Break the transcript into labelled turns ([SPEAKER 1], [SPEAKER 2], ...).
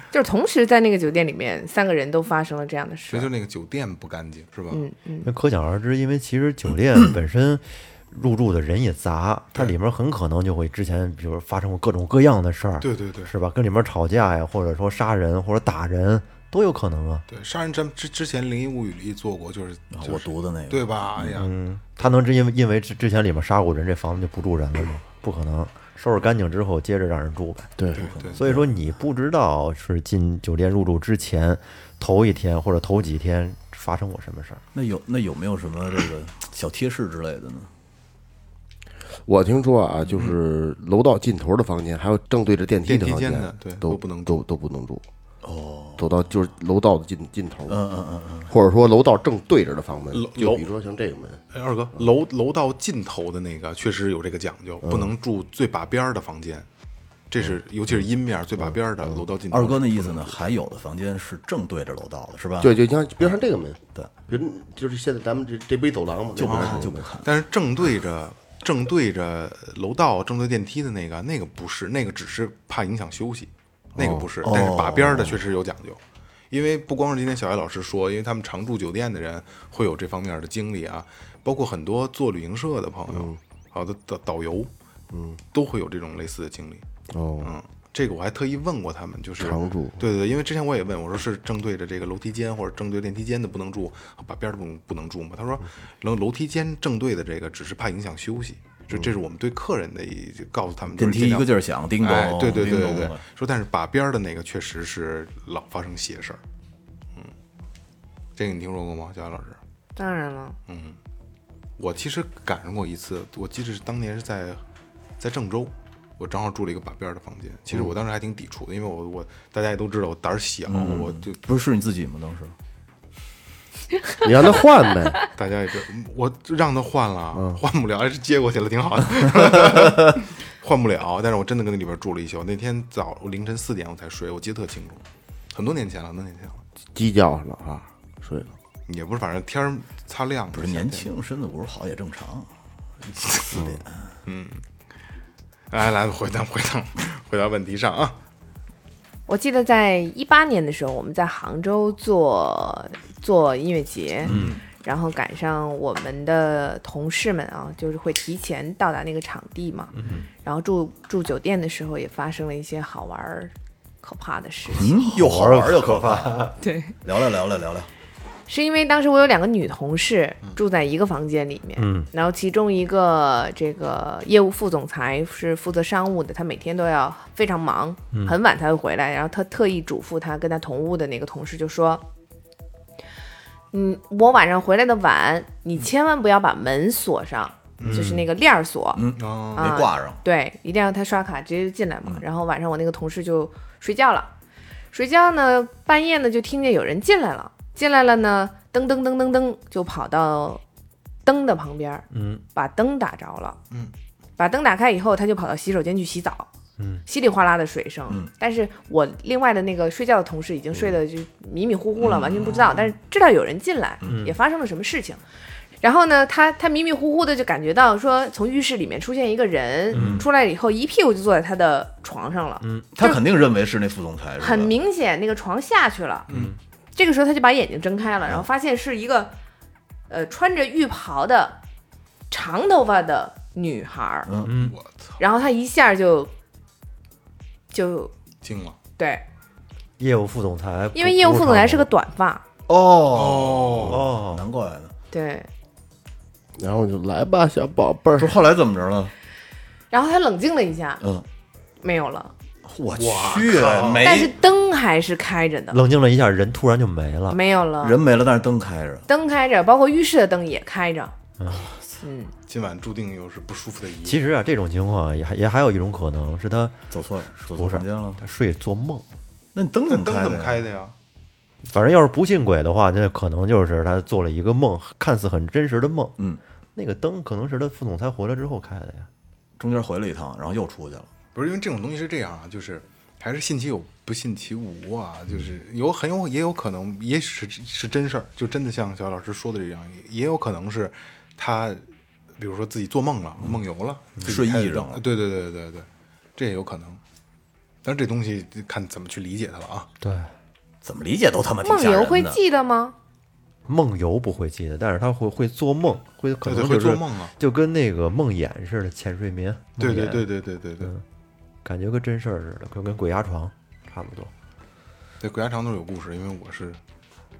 [SPEAKER 1] 就是同时在那个酒店里面，三个人都发生了这样的事
[SPEAKER 2] 所以。就那个酒店不干净是吧？
[SPEAKER 1] 嗯嗯，
[SPEAKER 3] 那可想而知，因为其实酒 店本身入住的人也杂，它里面很可能就会之前，比如发生过各种各样的事儿，
[SPEAKER 2] 对对对
[SPEAKER 3] 是吧？跟里面吵架呀，或者说杀人或者打人都有可能啊。
[SPEAKER 2] 对，杀人咱们之之前《灵异物语》里做过，就是
[SPEAKER 4] 啊
[SPEAKER 2] 就
[SPEAKER 4] 我
[SPEAKER 2] 是
[SPEAKER 4] 读的那个。
[SPEAKER 2] 对吧？哎呀，
[SPEAKER 3] 嗯，他能真因为因为之之前里面杀过人，这房子就不住人了吗？不可能，收拾干净之后接着让人住呗。
[SPEAKER 5] 对，
[SPEAKER 2] 对对，
[SPEAKER 3] 所以说你不知道是进酒店入住之前头一天或者头几天发生过什么事儿。
[SPEAKER 4] 那有那有没有什么这个小贴士之类的呢？
[SPEAKER 5] 我听说啊，就是楼道尽头的房间，还有正对着电梯的
[SPEAKER 2] 电梯
[SPEAKER 5] 房
[SPEAKER 2] 间
[SPEAKER 5] 间
[SPEAKER 2] 的，对
[SPEAKER 5] 都
[SPEAKER 2] 都不能
[SPEAKER 5] 都都不能住。哦，走到就是楼道的尽尽头，
[SPEAKER 4] 嗯嗯嗯嗯，
[SPEAKER 5] 或者说楼道正对着的房门
[SPEAKER 2] 楼，
[SPEAKER 5] 就比如说像这个门，
[SPEAKER 2] 哎，二哥，楼楼道尽头的那个确实有这个讲究，
[SPEAKER 4] 嗯
[SPEAKER 2] 不能住最把边儿的房间，这是尤其是阴面儿最把边儿的楼道尽头。
[SPEAKER 4] 嗯二哥那意思呢？还有的房间是正对着楼道的，是吧？
[SPEAKER 5] 对，就像比如像这个门，
[SPEAKER 4] 啊对，
[SPEAKER 5] 比如就是现在咱们这这不一走廊嘛，就
[SPEAKER 4] 就不啊看就不看。
[SPEAKER 2] 但是正对着正对着楼道、正对电梯的那个，那个不是，那个只是怕影响休息，那个不是。但是把边儿的确实有讲究，因为不光是今天小艾老师说，因为他们常住酒店的人会有这方面的经历啊，包括很多做旅行社的朋友，好的导导游，嗯，都会有这种类似的经历。
[SPEAKER 5] 哦，
[SPEAKER 2] 嗯，这个我还特意问过他们，就是
[SPEAKER 5] 常住
[SPEAKER 2] 对对，对因为之前我也问，我说是正对着这个楼梯间或者正对电梯间的不能住，啊把边儿的不不能住吗？他说，楼楼梯间正对的这个只是怕影响休息，这这是我们对客人的一告诉他们，就
[SPEAKER 4] 电
[SPEAKER 2] 是
[SPEAKER 4] 梯
[SPEAKER 2] 尽
[SPEAKER 4] 一
[SPEAKER 2] 量
[SPEAKER 4] 个劲儿响，叮
[SPEAKER 2] 哎，
[SPEAKER 4] 咚，
[SPEAKER 2] 对对对
[SPEAKER 4] 叮
[SPEAKER 2] 对
[SPEAKER 4] 咚
[SPEAKER 2] 对，说但是把边儿的那个确实是老发生邪事儿，嗯，这个你听说过吗，小安老师？
[SPEAKER 1] 当然了，
[SPEAKER 2] 我其实赶上过一次，我记得是当年是在在郑州，我正好住了一个把边儿的房间。其实
[SPEAKER 4] 嗯
[SPEAKER 2] 我当时还挺抵触的，因为我我大家也都知道我胆儿小，
[SPEAKER 4] 嗯
[SPEAKER 2] 我就
[SPEAKER 4] 不是是你自己吗？当时
[SPEAKER 5] 你让他换呗，
[SPEAKER 2] 大家也知道，我让他换了，
[SPEAKER 4] 嗯
[SPEAKER 2] 换不了，还是接过去了，挺好的， 换不了。但是我真的跟那里边住了一宿，那天早凌晨四点我才睡，我记得特清楚，很多年前了，很多年前了，
[SPEAKER 5] 鸡叫了啊，睡了，
[SPEAKER 2] 也不是，反正天儿擦亮了，
[SPEAKER 4] 不是年轻，身子骨好也正常。四点，
[SPEAKER 2] 哎来来，回答回答回答问题上啊，
[SPEAKER 1] 我记得在一八年的时候，我们在杭州做做音乐节，嗯，然后赶上我们的同事们啊，就是会提前到达那个场地嘛，嗯，然后住住酒店的时候也发生了一些好玩儿、可怕的事情，
[SPEAKER 4] 嗯，又好玩又可怕。
[SPEAKER 1] 对，
[SPEAKER 4] 聊聊聊聊聊聊，
[SPEAKER 1] 是因为当时我有两个女同事住在一个房间里面，
[SPEAKER 3] 嗯
[SPEAKER 1] 然后其中一个这个业务副总裁是负责商务的，他每天都要非常忙，很晚才会回来，然后他特意嘱咐他跟他同屋的那个同事就说。嗯，我晚上回来的晚，你千万不要把门锁上，就是那个链儿锁。
[SPEAKER 4] 嗯
[SPEAKER 2] 哦，
[SPEAKER 4] 没挂上。
[SPEAKER 1] 对，一定要他刷卡直接就进来嘛。然后晚上我那个同事就睡觉了，睡觉呢，半夜呢就听见有人进来了，进来了呢，噔噔噔噔噔就跑到灯的旁边儿，
[SPEAKER 3] 嗯，
[SPEAKER 1] 把灯打着了，
[SPEAKER 2] 嗯，
[SPEAKER 1] 把灯打开以后，他就跑到洗手间去洗澡。
[SPEAKER 3] 嗯，
[SPEAKER 1] 稀里哗啦的水声，
[SPEAKER 4] 嗯
[SPEAKER 1] 但是我另外的那个睡觉的同事已经睡得就迷迷糊糊了，完全不知道，但是知道有人进来，也发生了什么事情。然后呢，他他迷迷糊糊的就感觉到说，从浴室里面出现一个人，出来以后一屁股就坐在他的床上了，
[SPEAKER 4] 他肯定认为是那副总裁，是吧
[SPEAKER 1] 很明显那个床下去了。嗯，这个时候他就把眼睛睁开了，然后发现是一个呃穿着浴袍的长头发的女孩儿，
[SPEAKER 2] 我操，
[SPEAKER 1] 然后他一下就就
[SPEAKER 2] 惊了，
[SPEAKER 1] 对，
[SPEAKER 3] 业务副总裁，
[SPEAKER 1] 嗯因为业务副总裁是个短发，
[SPEAKER 4] 哦
[SPEAKER 3] 哦，
[SPEAKER 4] 难怪呢。
[SPEAKER 1] 对，
[SPEAKER 5] 然后我就来吧，小宝贝儿
[SPEAKER 4] 不，是后来怎么着了？
[SPEAKER 1] 然后他冷静了一下，
[SPEAKER 4] 嗯，
[SPEAKER 1] 没有了，
[SPEAKER 4] 我去，没
[SPEAKER 1] 但是灯还是开着的，
[SPEAKER 3] 冷静了一下，人突然就没了。
[SPEAKER 1] 没有了，
[SPEAKER 4] 人没了，但是灯开着。
[SPEAKER 1] 灯开着，包括浴室的灯也开着。嗯，
[SPEAKER 2] 今晚注定又是不舒服的一夜。
[SPEAKER 3] 其实啊，这种情况也还也还有一种可能是他
[SPEAKER 4] 走错了，走
[SPEAKER 3] 不
[SPEAKER 4] 错
[SPEAKER 3] 是
[SPEAKER 4] 房间了。
[SPEAKER 3] 他睡做梦，
[SPEAKER 4] 那你灯
[SPEAKER 2] 那
[SPEAKER 4] 怎么
[SPEAKER 2] 灯怎么
[SPEAKER 4] 开
[SPEAKER 2] 开
[SPEAKER 4] 的呀？
[SPEAKER 2] 的呀？
[SPEAKER 3] 反正要是不信鬼的话，那可能就是他做了一个梦，看似很真实的梦。
[SPEAKER 4] 嗯，
[SPEAKER 3] 那个灯可能是他副总裁回来之后开的呀。
[SPEAKER 4] 中间回了一趟，然后又出去了。
[SPEAKER 2] 不是因为这种东西是这样啊，就是还是信其有不信其无啊，就是有很有也有可能，也许是是真事儿，就真的像小老师说的这样，也也有可能是他，比如说自己做梦了，梦游了，自己
[SPEAKER 4] 睡意
[SPEAKER 2] 开始
[SPEAKER 4] 上了
[SPEAKER 2] 对对对对对对，这也有可能。但是这东西看怎么去理解它了啊。
[SPEAKER 3] 对，
[SPEAKER 4] 怎么理解都他妈挺
[SPEAKER 1] 梦
[SPEAKER 4] 吓人
[SPEAKER 1] 游
[SPEAKER 4] 的。
[SPEAKER 1] 会记得吗？
[SPEAKER 3] 梦游不会记得，但是他会会做梦，会可
[SPEAKER 2] 对
[SPEAKER 3] 能
[SPEAKER 2] 会
[SPEAKER 3] 就是
[SPEAKER 2] 做梦啊
[SPEAKER 3] 就跟那个梦魇似的，浅睡眠。
[SPEAKER 2] 对
[SPEAKER 3] 梦
[SPEAKER 2] 对
[SPEAKER 3] 魇
[SPEAKER 2] 对，对对对对，
[SPEAKER 3] 感觉跟真事儿似的，跟跟鬼压床差不多。
[SPEAKER 2] 对鬼压床都是有故事，因为我是